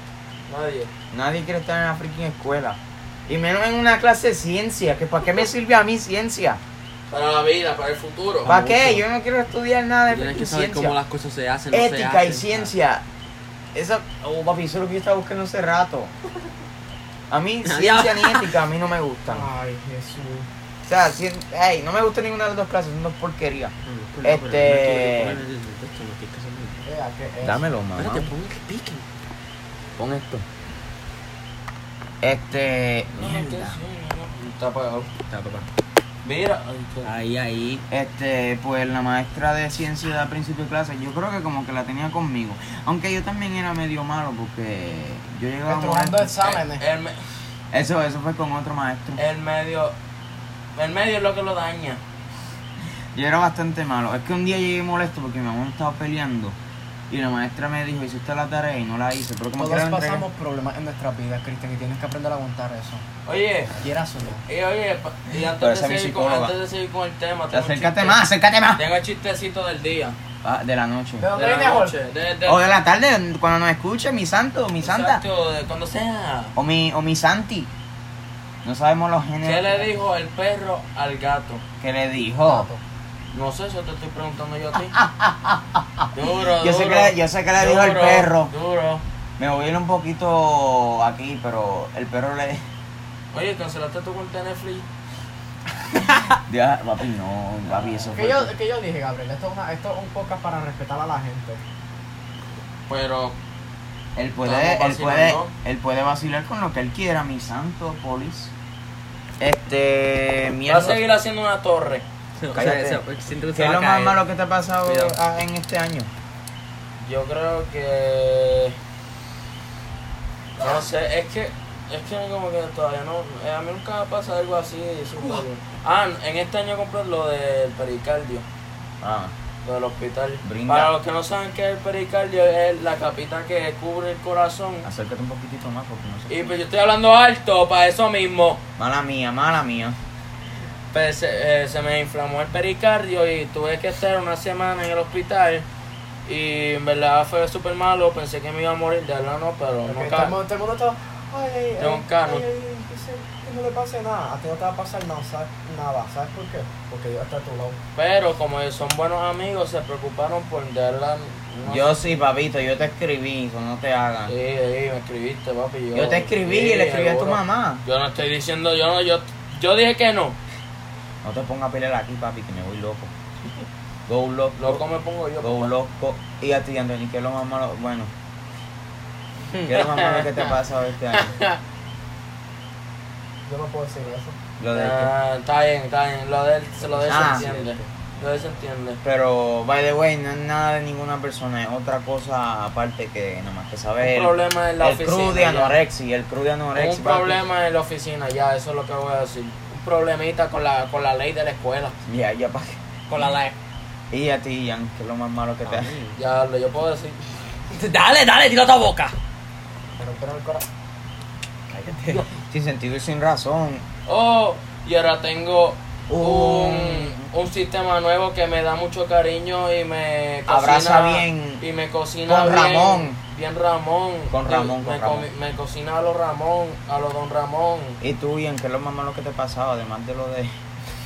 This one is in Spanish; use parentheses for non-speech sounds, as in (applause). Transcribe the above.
nadie. Nadie quiere estar en la freaking escuela. Y menos en una clase de ciencia, que ¿para qué me sirve a mí ciencia? Para la vida, para el futuro. ¿Para qué? Yo no quiero estudiar nada de Tienes que freaking saber ciencia. cómo las cosas se hacen. no se ética y hacen. ciencia. Esa, oh papi, eso es lo que yo estaba buscando hace rato. A (laughs) mí ciencia ni ética a mí no me gustan. Ay, Jesús. O sea, cien- ey, no me gusta ninguna de las dos clases, son dos porquerías. No, disculpa, Este- pero no hay que poner el contexto, no, que es que son muy- Vea, ¿qué es? mamá. Espérate, pon el pique. Pon esto. Este, Mierda. Está apagado. Está, papá. Mira. ay, qué- Ahí, ahí. este, pues la maestra de ciencia a principio de clase, yo creo que como que la tenía conmigo. Aunque yo también era medio malo porque yo llegaba a un Estrujando momento- exámenes. El, me- Eso, eso fue con otro maestro. el medio. El medio es lo que lo daña. Yo era bastante malo. Es que un día llegué molesto porque mi mamá me estaba peleando. Y la maestra me dijo, hiciste la tarea y no la hice. Pero como Todos quiera la entregué. pasamos problemas en nuestras vidas, Cristian, y tienes que aprender a aguantar eso. Oye, Quieras o no. y oye, pa- y Pero antes esa de, es mi seguir con, psicóloga. antes de seguir con el tema, tengo un Acércate chiste- más, acércate más. Tengo el chistecito del día. Ah, de la noche. ¿De dónde de viene la noche. Jorge? De, de- O de la tarde, cuando nos escuche, mi santo, mi santa. Exacto, de cuando sea. O mi, o mi santi. No sabemos los géneros. ¿Qué le dijo el perro al gato? ¿Qué le dijo? No sé, eso te estoy preguntando yo a (laughs) ti. Duro, Yo sé duro. que le- yo sé que le dijo al Duro, perro. Duro. Me voy a ir un poquito aquí, pero el perro le... (laughs) Oye, cancelaste tu cuenta de Netflix. Ya, papi, no, papi, eso Que fue... yo, que yo dije, Gabriel, esto es, una- esto es un podcast para respetar a la gente. Pero Él puede, él Estamos puede, vacilando. él puede vacilar con lo que él quiera, mi santo polis. Este, va mierda. a seguir haciendo una torre. O sea, Cállate. eso- siento que se ¿Qué es va a lo más caer. malo que te ha pasado Cuidado. ah, en este año? Yo creo que. No sé, es que. Es que como que todavía no. eh, A mí nunca me pasa algo así. súper- Ah, en este año compré lo del pericardio, Ah, lo del hospital. Brinda. Para los que no saben qué es el pericardio, es la capita que cubre el corazón. acércate un poquitito más porque no Y pues yo estoy hablando alto para eso mismo. Mala mía, mala mía. Pues, se, eh, se me inflamó el pericardio y tuve que estar una semana en el hospital. Y en verdad fue súper malo, pensé que me iba a morir, de verdad no, pero Porque nunca- todo, el mundo, todo el mundo está. Ay, ay, ay, Tengo un carro. ay, ay, ay, que se- que no le pase nada. A ti no te va a pasar nada, ¿sabes? nada. ¿Sabes por qué? Porque Dios está a tu lado. Pero como son buenos amigos, se preocuparon por darla. no Yo sé. sí, papito, yo te escribí, eso no te hagas. Sí, sí, me escribiste, papi. Yo, yo te escribí y le escribí a tu seguro. mamá. Yo no estoy diciendo, yo no, yo, yo dije que no. No te pongas a pelear aquí, papi, que me voy loco. Go loco, Loco me pongo yo. go loco. Y a ti, Anthony, ¿qué es lo más malo? Bueno. Hmm. ¿Qué es lo más malo (laughs) que te ha pasado este año? Yo no puedo decir eso. Lo de que- Ah, está bien, está bien. Lo de él, lo de él Ah. se entiende. Lo de él se entiende. Pero, by the way, no es nada de ninguna persona, es otra cosa aparte que nada más que saber. Un problema en la el oficina. crew de ya. anorexia, el crew de anorexia. Un papi. problema en la oficina, ya, eso es lo que voy a decir. Un problemita con la, con la ley de la escuela. Ya, ya pa' Con la ley. Y a ti, Ian, que es lo más malo que te A hace. mí. Ya, lo- yo puedo decir. Dale, dale, tira tu boca. Me rompieron el corazón. Cállate. sin sentido y sin razón. Oh, y ahora tengo un, Un- un sistema nuevo que me da mucho cariño y me cocina, Abraza bien. y me cocina Con bien, Ramón. bien Ramón Con Ramón, Y con me, Ramón. comi- me cocina a los Ramón a los Don Ramón Y tú, Ian, que es lo más malo que te ha pasado, además de lo de.